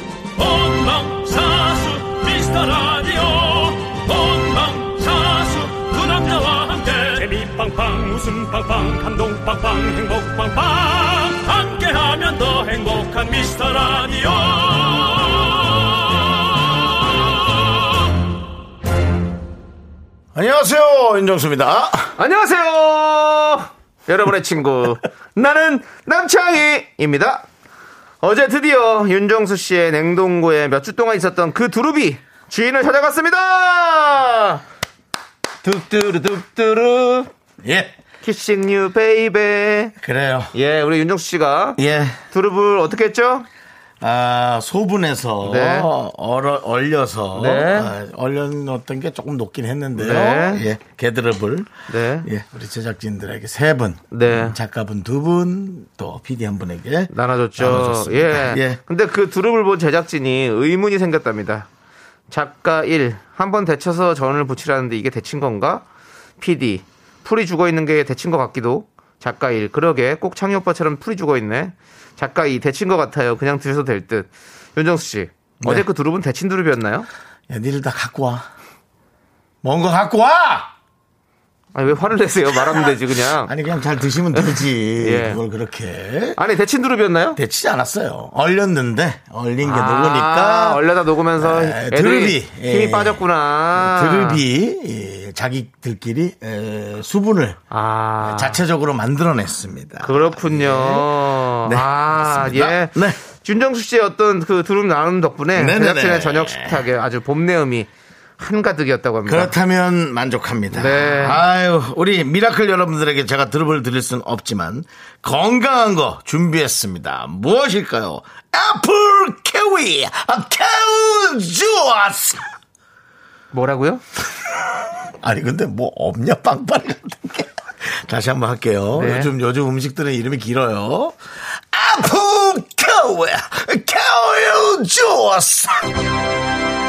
본방사수 미스터 라디오 본방사수 그 남자와 함께 재미 빵빵 웃음 빵빵 감동 빵빵 행복 빵빵 함께하면 더 행복한 미스터 라디오 안녕하세요, 윤정수입니다. 안녕하세요. 여러분의 친구 나는 남창희입니다. 어제 드디어 윤정수 씨의 냉동고에 몇 주 동안 있었던 그 두릅이 주인을 찾아갔습니다. 뚝뚜루 뚝뚜루 예, 키싱 유 베이베. 그래요. 예, 우리 윤정수 씨가 예, 두릅을 어떻게 했죠? 아, 소분해서 네. 얼어, 얼려서 네. 아, 얼렸던 게 조금 높긴 했는데요. 네. 예, 개드럽을 네. 예, 우리 제작진들에게 세 분, 음, 네. 작가분 두 분, 또 PD 한 분에게 나눠줬죠. 나눠줬습니다. 예. 예. 근데 그 두릅을 본 제작진이 의문이 생겼답니다. 작가 1, 한 번 데쳐서 전을 붙이라는데 이게 데친 건가? PD, 풀이 죽어 있는 게 데친 것 같기도. 작가 1, 그러게 꼭 창희 오빠처럼 풀이 죽어 있네. 작가 2, 데친 것 같아요. 그냥 드셔도 될 듯. 윤정수 네. 씨, 어제 그 두릅은 데친 두릅이었나요? 야, 니들 다 갖고 와. 먼 거 갖고 와! 아니, 왜 화를 내세요? 말하면 되지, 그냥. 아니, 그냥 잘 드시면 되지. 예. 그걸 그렇게. 아니, 데친 두릅이었나요? 데치지 않았어요. 얼렸는데, 얼린 게 아, 녹으니까. 얼려다 녹으면서 네, 애들이 두릅이. 힘이 예. 빠졌구나. 드릅이 예, 자기들끼리 에, 수분을 아. 자체적으로 만들어냈습니다. 그렇군요. 네, 아, 그렇습니다. 예. 네. 윤정수 씨의 어떤 그 두름 나눔 덕분에 네네네. 제작진의 저녁 식탁에 아주 봄내음이 한가득이었다고 합니다. 그렇다면 만족합니다. 네. 아유, 우리 미라클 여러분들에게 제가 드립을 드릴 순 없지만 건강한 거 준비했습니다. 무엇일까요? 애플 키위 캐우 주스. 뭐라고요? 아니 근데 뭐 없냐 빵빠레 같은 게. 다시 한번 할게요. 네. 요즘 요즘 음식들은 이름이 길어요. 애플 키위 캐우 주스.